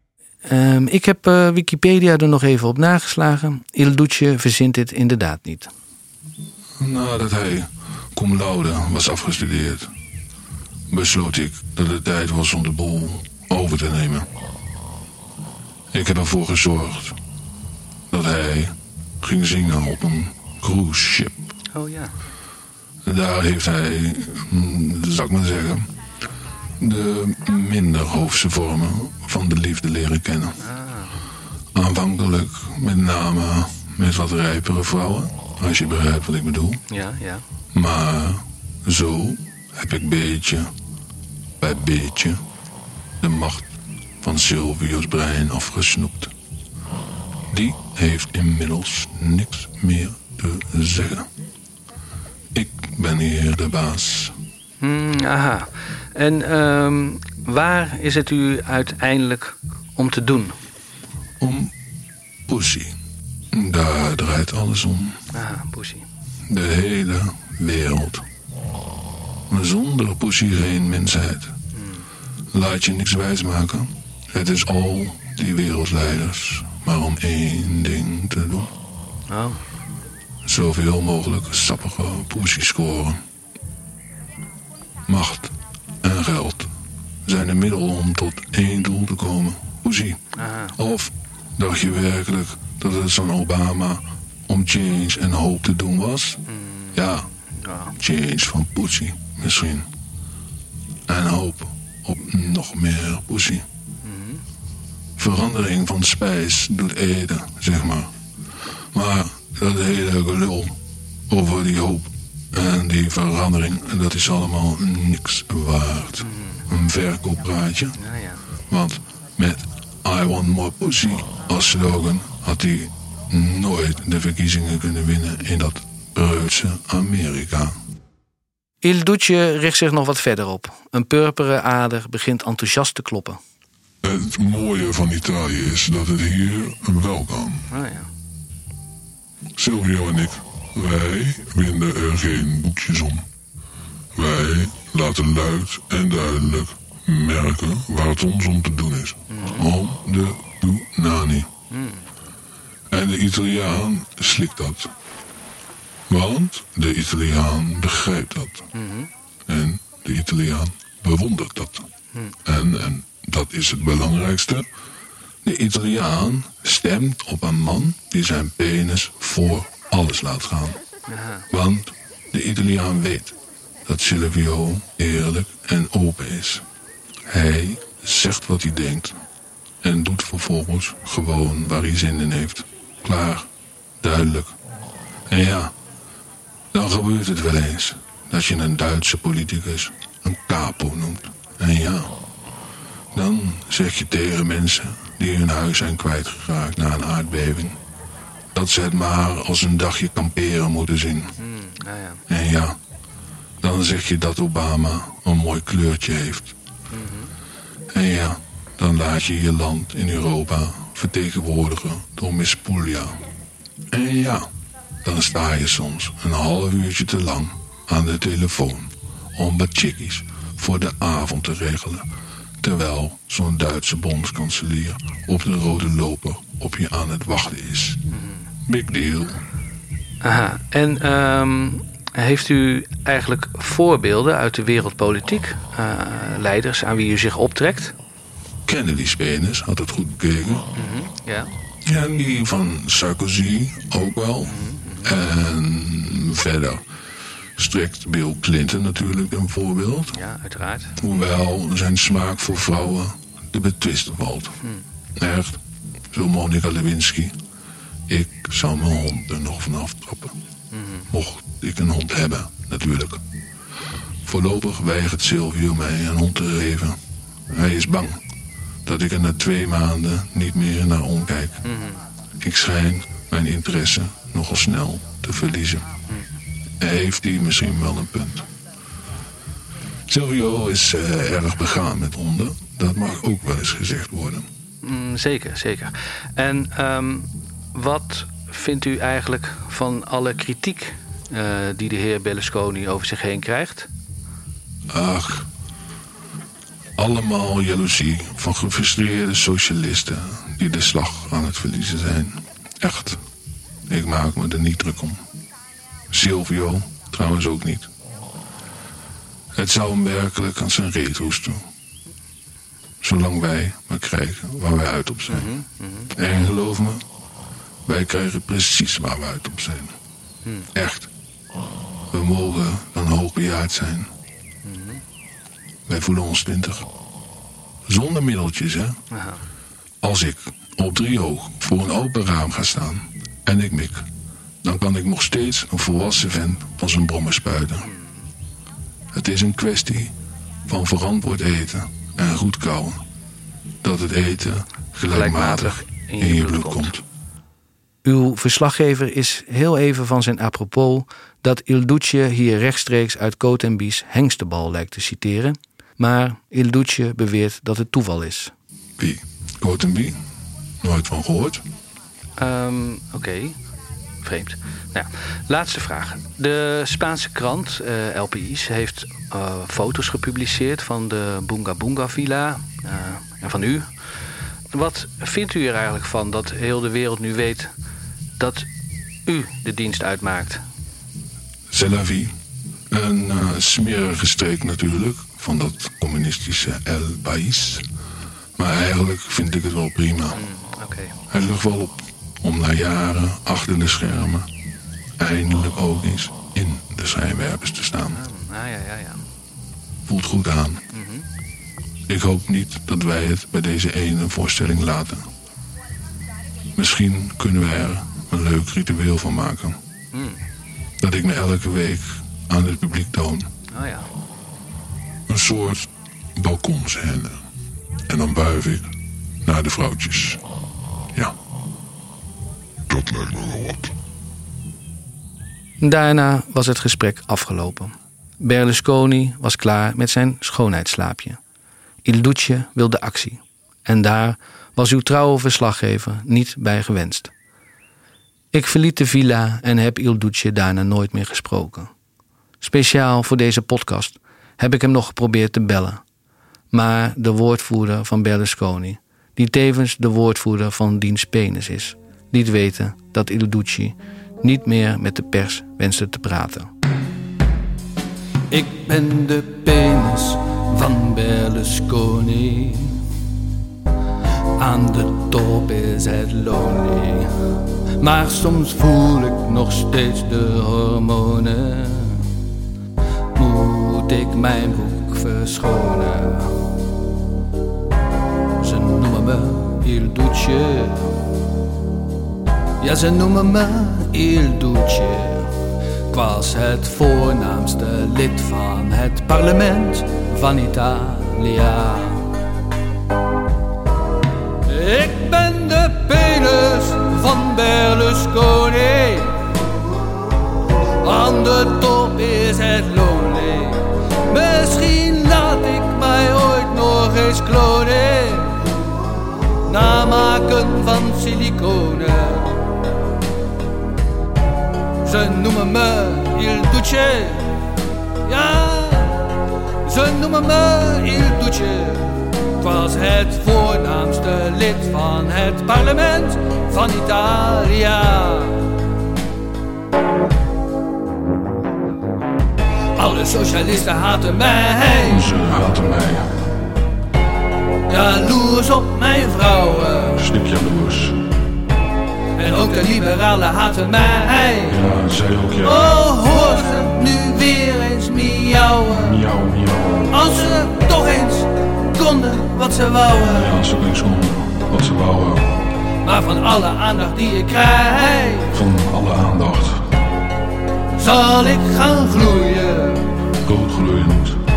Ehm, ik heb eh, Wikipedia er nog even op nageslagen. Il Duce verzint dit inderdaad niet. Nadat hij cum laude was afgestudeerd, besloot ik dat het tijd was om de boel over te nemen. Ik heb ervoor gezorgd dat hij ging zingen op een cruise ship. Oh ja. Daar heeft hij, hm, zou ik maar zeggen, de minder hoofdse vormen van de liefde leren kennen. Aanvankelijk met name met wat rijpere vrouwen, als je begrijpt wat ik bedoel. Ja, ja. Maar zo heb ik beetje bij beetje de macht van Silvio's brein afgesnoept. Die heeft inmiddels niks meer te zeggen. Ik ben hier de baas. Hmm, aha. En ehm, waar is het u uiteindelijk om te doen? Om Pussy. Daar draait alles om. Ah, Pussy. De hele wereld. Zonder Pussy geen mensheid. Laat je niks wijsmaken. Het is al die wereldleiders maar om één ding te doen. Oh. Zoveel mogelijk sappige Pussy scoren. Macht en geld zijn een middel om tot één doel te komen. Aha. Of dacht je werkelijk dat het zo'n Obama om change en hoop te doen was? Ja, Ja. change van Pussy misschien. En hoop op nog meer Pussy. Verandering van spijs doet eten, zeg maar. Maar dat hele gelul over die hoop en die verandering, dat is allemaal niks waard. Een verkooppraatje. Ja, ja. Want met I want more pussy als slogan had hij nooit de verkiezingen kunnen winnen in dat preutse Amerika. Il Duce richt zich nog wat verder op. Een purperen ader begint enthousiast te kloppen. Het mooie van Italië is dat het hier wel kan. Ah ja. Silvio en ik, wij winden er geen boekjes om. Wij laten luid en duidelijk merken waar het ons om te doen is. Om de Dunani. En de Italiaan slikt dat. Want de Italiaan begrijpt dat. En de Italiaan bewondert dat. En, en dat is het belangrijkste. De Italiaan stemt op een man die zijn penis voor alles laat gaan. Want de Italiaan weet dat Silvio eerlijk en open is. Hij zegt wat hij denkt en doet vervolgens gewoon waar hij zin in heeft. Klaar, duidelijk. En ja, dan gebeurt het wel eens dat je een Duitse politicus een capo noemt. En ja, dan zeg je tegen mensen die hun huis zijn kwijtgeraakt na een aardbeving... dat ze het maar als een dagje kamperen moeten zien. Hmm, ja, ja. En ja, dan zeg je dat Obama een mooi kleurtje heeft. En ja, dan laat je je land in Europa vertegenwoordigen door Miss Puglia. En ja, dan sta je soms een half uurtje te lang aan de telefoon om wat chickies voor de avond te regelen. Terwijl zo'n Duitse bondskanselier op de rode loper op je aan het wachten is. Big deal. Aha. En ehm, heeft u eigenlijk voorbeelden uit de wereldpolitiek? eh, leiders aan wie u zich optrekt? Kennedy's penis had het goed bekeken. Ja. Ja, en die van Sarkozy ook wel. En verder strikt Bill Clinton natuurlijk een voorbeeld. Ja, uiteraard. Hoewel zijn smaak voor vrouwen te betwisten valt. Echt, zo Monica Lewinsky. Ik zou mijn hond er nog vanaf trappen. Mocht ik een hond hebben, natuurlijk. Voorlopig weigert Silvio mij een hond te geven. Hij is bang dat ik er na twee maanden niet meer naar omkijk. Ik schijn mijn interesse nogal snel te verliezen. Heeft hij misschien wel een punt. Silvio is eh, erg begaan met honden. Dat mag ook wel eens gezegd worden. Mm, zeker, zeker. En ehm, wat vindt u eigenlijk van alle kritiek eh, die de heer Berlusconi over zich heen krijgt? Ach, Allemaal jaloezie van gefrustreerde socialisten die de slag aan het verliezen zijn. Echt, ik maak me er niet druk om. Silvio trouwens ook niet. Het zou hem werkelijk aan zijn reet hoesten. Zolang wij maar krijgen waar wij uit op zijn. En geloof me, wij krijgen precies waar we uit op zijn. Echt. We mogen dan hoogbejaard zijn. Wij voelen ons twintig. Zonder middeltjes, hè. Als ik op driehoog voor een open raam ga staan en ik mik... dan kan ik nog steeds een volwassen vent van zijn brommen spuiten. Het is een kwestie van verantwoord eten en goed kauwen. Dat het eten gelijkmatig in je bloed komt. Uw verslaggever is heel even van zijn apropos dat Il Duce hier rechtstreeks uit Cote hengstebal lijkt te citeren. Maar Il Duce beweert dat het toeval is. Wie? Cotenby? Nooit van gehoord. Ehm, Oké, vreemd. Nou, laatste vraag. De Spaanse krant uh, El País heeft uh, foto's gepubliceerd van de Bunga Bunga Villa uh, en van u. Wat vindt u er eigenlijk van dat heel de wereld nu weet dat u de dienst uitmaakt? C'est la vie. Een smerige streek natuurlijk van dat communistische El País. Maar eigenlijk vind ik het wel prima. Mm, okay. Wel op om na jaren achter de schermen eindelijk ook eens in de schijnwerpers te staan. Ja, ja, ja. Voelt goed aan. Mm -hmm. Ik hoop niet dat wij het bij deze ene voorstelling laten. Misschien kunnen wij er een leuk ritueel van maken. Mm. Dat ik me elke week aan het publiek toon. Oh ja. Een soort balkonscène. En dan buif ik naar de vrouwtjes. Dat lijkt me wel wat. Daarna was het gesprek afgelopen. Berlusconi was klaar met zijn schoonheidsslaapje. Il Duce wilde actie. En daar was uw trouwe verslaggever niet bij gewenst. Ik verliet de villa en heb Il Duce daarna nooit meer gesproken. Speciaal voor deze podcast heb ik hem nog geprobeerd te bellen. Maar de woordvoerder van Berlusconi, die tevens de woordvoerder van diens penis is, liet weten dat Il Duce niet meer met de pers wenste te praten. Ik ben de penis van Berlusconi. Aan de top is het lonely. Maar soms voel ik nog steeds de hormonen. Moet ik mijn broek verschonen? Ze noemen me Il Duce. Ja, ze noemen me Il Duce. Ik was het voornaamste lid van het parlement van Italia. Duce. Ja, ze noemen me Il Duce. Ik was het voornaamste lid van het parlement van Italia. Alle socialisten haten mij. Ze haten mij. Jaloers op mijn vrouwen. Snip jaloers. En ook de liberalen haten mij. Ja, zij ook ja. Oh, hoor nu weer eens miauwen. Miauw, miauw. Als ze toch eens konden wat ze wouden. Ja, als ze niks konden. Wat ze wouden. Maar van alle aandacht die ik krijg, Van alle aandacht. zal ik gaan gloeien. Doodgloeiend.